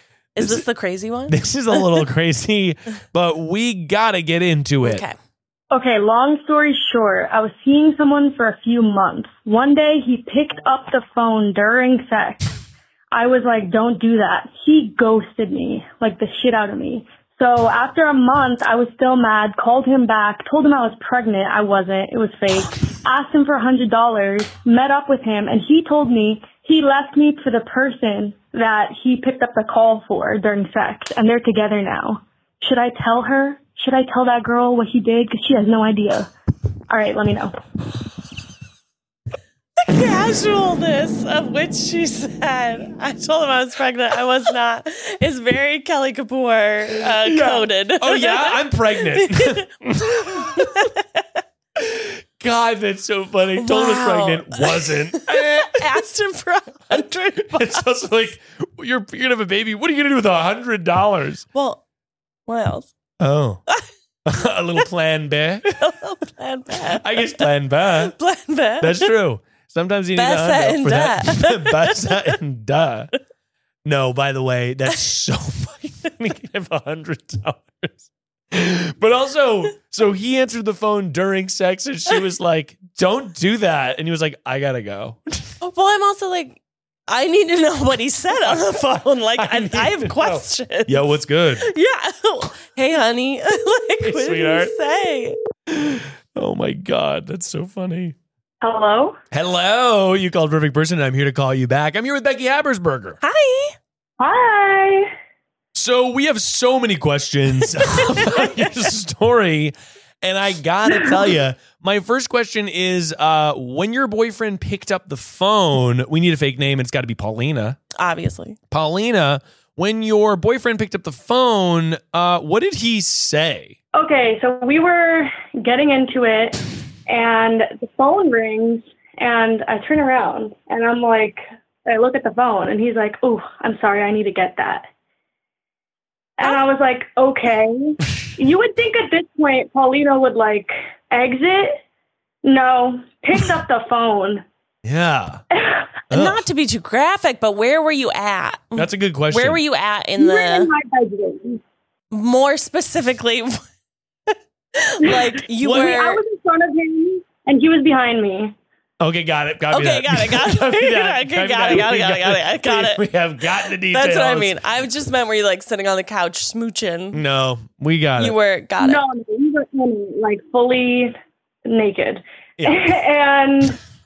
Is this the crazy one? this is a little crazy, but we got to get into it. Okay. Okay, long story short, I was seeing someone for a few months. One day he picked up the phone during sex. I was like, don't do that. He ghosted me, like the shit out of me. So after a month, I was still mad, called him back, told him I was pregnant. I wasn't. It was fake. asked him for a hundred dollars, met up with him, and he told me he left me to the person that he picked up the call for during sex, and they're together now. Should I tell her? Should I tell that girl what he did? Because she has no idea. All right, let me know. casualness of which she said, I told him I was pregnant. I was not, is very Kelly Kapoor uh, coded. Oh yeah, I'm pregnant. God, that's so funny. Told us Wow. pregnant, wasn't. Asked him for a hundred bucks. it's just like you're you're gonna have a baby. What are you gonna do with a hundred dollars? Well, what else? Oh, a little plan B. Oh, Plan bad. I guess plan B. Plan bad. That's true. Sometimes you need Best a that hundo and for that. duh. Best that and duh. No, by the way, that's so funny. Let me give a hundred dollars. But also, so he answered the phone during sex, and she was like, "Don't do that," and he was like, "I gotta go." well, I'm also like, I need to know what he said on the phone. Like, I I, need I, to have know. questions. Yo, what's good? Yeah. hey, honey. like, what sweetheart. did he say? Oh my god, that's so funny. Hello? Hello, you called perfect person, and I'm here to call you back. I'm here with Becky Habersberger. Hi. Hi. So we have so many questions about your story, and I gotta tell you, my first question is: uh, when your boyfriend picked up the phone, we need a fake name, and it's got to be Paulina. Obviously. Paulina, when your boyfriend picked up the phone, uh, what did he say? Okay, so we were getting into it, and the phone rings, and I turn around, and I'm like, I look at the phone, and he's like, "Oh, I'm sorry, I need to get that." And I was like, "Okay." you would think at this point Paulina would like exit. No, picked up the phone. Yeah, And Not to be too graphic, but where were you at? that's a good question. Where were you at in We were in the my bedroom. more specifically? like you What- were. I was in front of him, and he was behind me. Okay, got it. Copy Okay, that. got it, got it. Copy that. Okay, Copy got that. it, got it, We got it, got it, got it. We have gotten the details. That's what I mean. I just meant were you like sitting on the couch smooching? No, we got You it. were got it. No, no, we were in it, um, like fully naked. Yeah. and